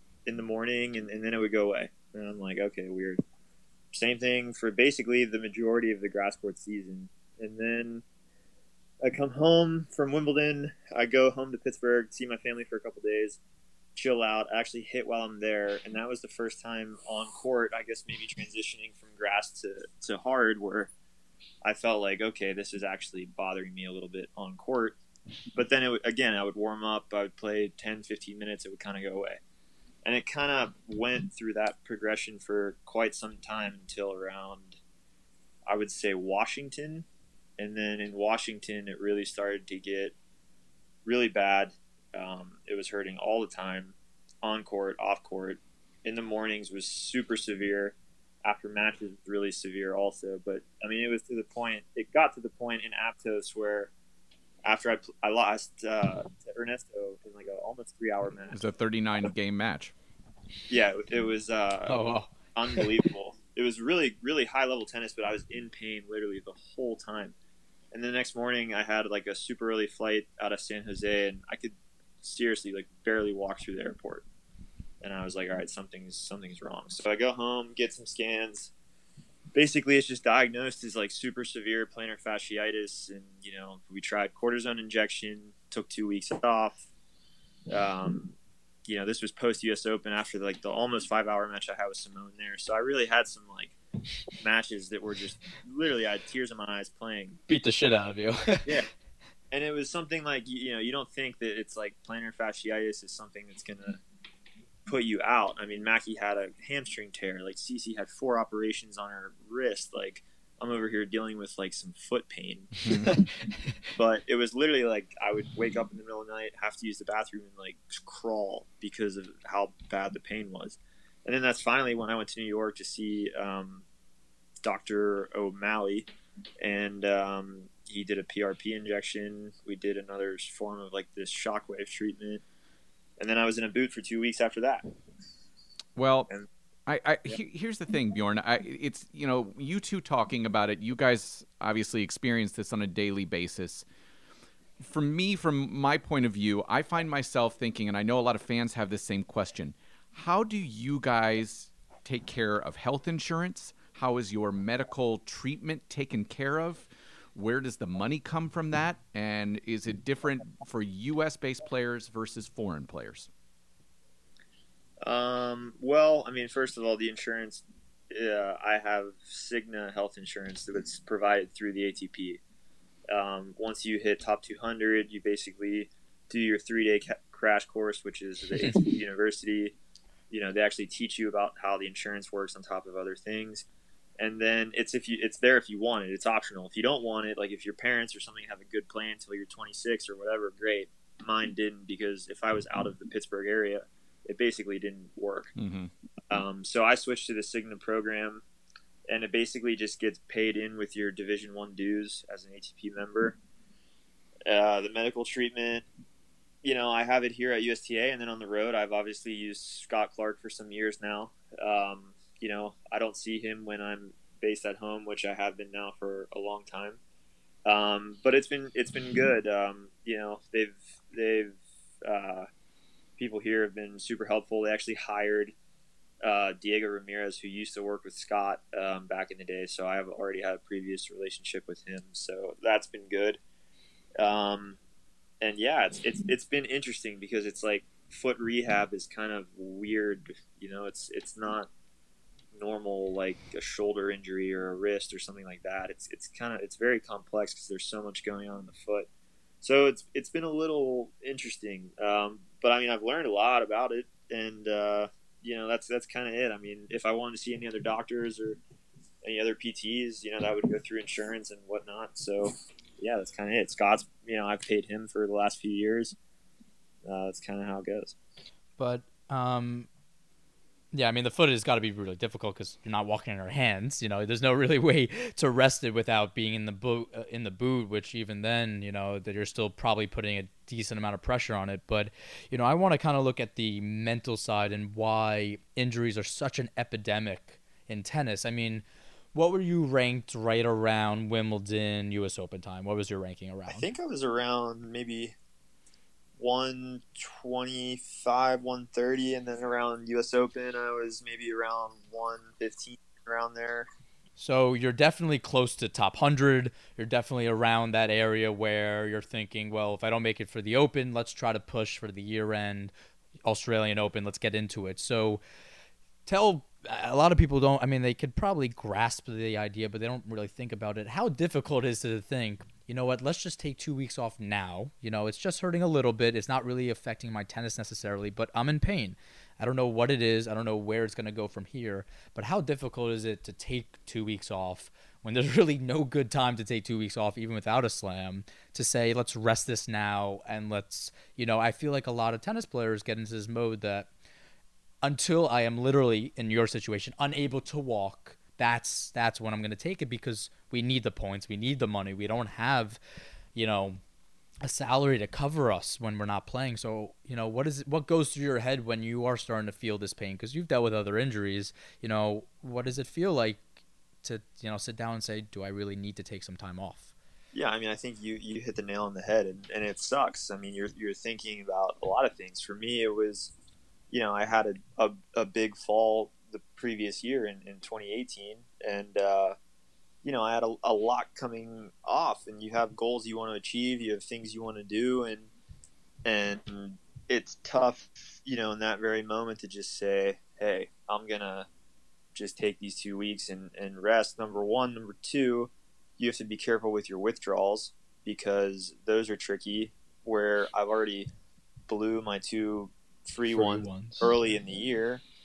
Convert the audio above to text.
in the morning, and, and then it would go away. And I'm like, okay, weird. Same thing for basically the majority of the grass court season, and then I come home from Wimbledon. I go home to Pittsburgh, see my family for a couple days, chill out. I actually hit while I'm there, and that was the first time on court. I guess maybe transitioning from grass to to hard, where I felt like okay, this is actually bothering me a little bit on court. But then it again, I would warm up. I would play 10, 15 minutes. It would kind of go away, and it kind of went through that progression for quite some time until around, I would say Washington and then in Washington, it really started to get really bad. Um, it was hurting all the time, on court, off court. In the mornings was super severe. After matches, was really severe also. But I mean, it was to the point. It got to the point in Aptos where, after I I lost uh, to Ernesto in like a almost three hour match. It was a 39 game match. Yeah, it was. Uh, oh wow. unbelievable. it was really really high level tennis, but I was in pain literally the whole time. And the next morning, I had like a super early flight out of San Jose, and I could seriously like barely walk through the airport. And I was like, all right, something's something's wrong. So I go home, get some scans. Basically, it's just diagnosed as like super severe plantar fasciitis, and you know we tried cortisone injection, took two weeks off. Um, you know, this was post U.S. Open after like the almost five hour match I had with Simon there. So I really had some like matches that were just literally I had tears in my eyes playing. Beat the shit out of you. yeah. And it was something like you know you don't think that it's like plantar fasciitis is something that's gonna put you out. I mean, Mackie had a hamstring tear. Like CiCi had four operations on her wrist. Like I'm over here dealing with like some foot pain. but it was literally like I would wake up in the middle of the night, have to use the bathroom, and like crawl because of how bad the pain was. And then that's finally when I went to New York to see um, Dr. O'Malley, and um, he did a PRP injection. We did another form of like this shockwave treatment, and then I was in a boot for two weeks after that. Well, and, I, I yeah. he, here's the thing, Bjorn. I, it's you know you two talking about it. You guys obviously experience this on a daily basis. For me, from my point of view, I find myself thinking, and I know a lot of fans have this same question: How do you guys take care of health insurance? How is your medical treatment taken care of? Where does the money come from that? And is it different for U.S. based players versus foreign players? Um, well, I mean, first of all, the insurance, uh, I have Cigna health insurance that's provided through the ATP. Um, once you hit top 200, you basically do your three day ca- crash course, which is the ATP University. You know, they actually teach you about how the insurance works on top of other things. And then it's if you it's there if you want it. It's optional. If you don't want it like if your parents or something have a good plan until you're 26 or whatever great. Mine didn't because if i was out of the pittsburgh area it basically didn't work. Mm-hmm. um, so i switched to the cigna program and it basically just gets paid in with your division one dues as an atp member. Uh, the medical treatment you know i have it here at usta and then on the road i've obviously used scott clark for some years now um, you know, I don't see him when I'm based at home, which I have been now for a long time. Um, but it's been it's been good. Um, you know, they've they've uh, people here have been super helpful. They actually hired uh, Diego Ramirez, who used to work with Scott um, back in the day. So I've already had a previous relationship with him. So that's been good. Um, and yeah, it's, it's it's been interesting because it's like foot rehab is kind of weird. You know, it's it's not normal like a shoulder injury or a wrist or something like that. It's it's kind of it's very complex because there's so much going on in the foot. So it's it's been a little interesting, um, but I mean I've learned a lot about it, and uh, you know that's that's kind of it. I mean if I wanted to see any other doctors or any other PTs, you know that would go through insurance and whatnot. So yeah, that's kind of it. Scott's you know I've paid him for the last few years. Uh, that's kind of how it goes. But um, yeah, I mean the foot has got to be really difficult because you're not walking in our hands. You know, there's no really way to rest it without being in the boot. Uh, in the boot, which even then, you know, that you're still probably putting a decent amount of pressure on it. But you know, I want to kind of look at the mental side and why injuries are such an epidemic in tennis. I mean, what were you ranked right around Wimbledon, U.S. Open time? What was your ranking around? I think I was around maybe 125, 130, and then around U.S. Open, I was maybe around 115 around there. So you're definitely close to top 100. You're definitely around that area where you're thinking, well, if I don't make it for the Open, let's try to push for the year end Australian Open. Let's get into it. So tell a lot of people don't, I mean, they could probably grasp the idea, but they don't really think about it. How difficult is it to think, you know what, let's just take two weeks off now. You know, it's just hurting a little bit. It's not really affecting my tennis necessarily, but I'm in pain. I don't know what it is. I don't know where it's going to go from here. But how difficult is it to take two weeks off when there's really no good time to take two weeks off, even without a slam, to say, let's rest this now and let's, you know, I feel like a lot of tennis players get into this mode that until I am literally in your situation unable to walk, that's that's when I'm going to take it because we need the points, we need the money. We don't have, you know, a salary to cover us when we're not playing. So, you know, what is what goes through your head when you are starting to feel this pain because you've dealt with other injuries, you know, what does it feel like to, you know, sit down and say, do I really need to take some time off? Yeah, I mean, I think you, you hit the nail on the head, and, and it sucks. I mean, you're you're thinking about a lot of things. For me, it was, you know, I had a, a, a big fall the previous year in, in 2018, and uh, you know, I had a, a lot coming off, and you have goals you want to achieve, you have things you want to do, and and it's tough, you know, in that very moment to just say, hey, I'm gonna just take these two weeks and, and rest. Number one, number two, you have to be careful with your withdrawals because those are tricky. Where I've already blew my two free, free ones, ones early in the year,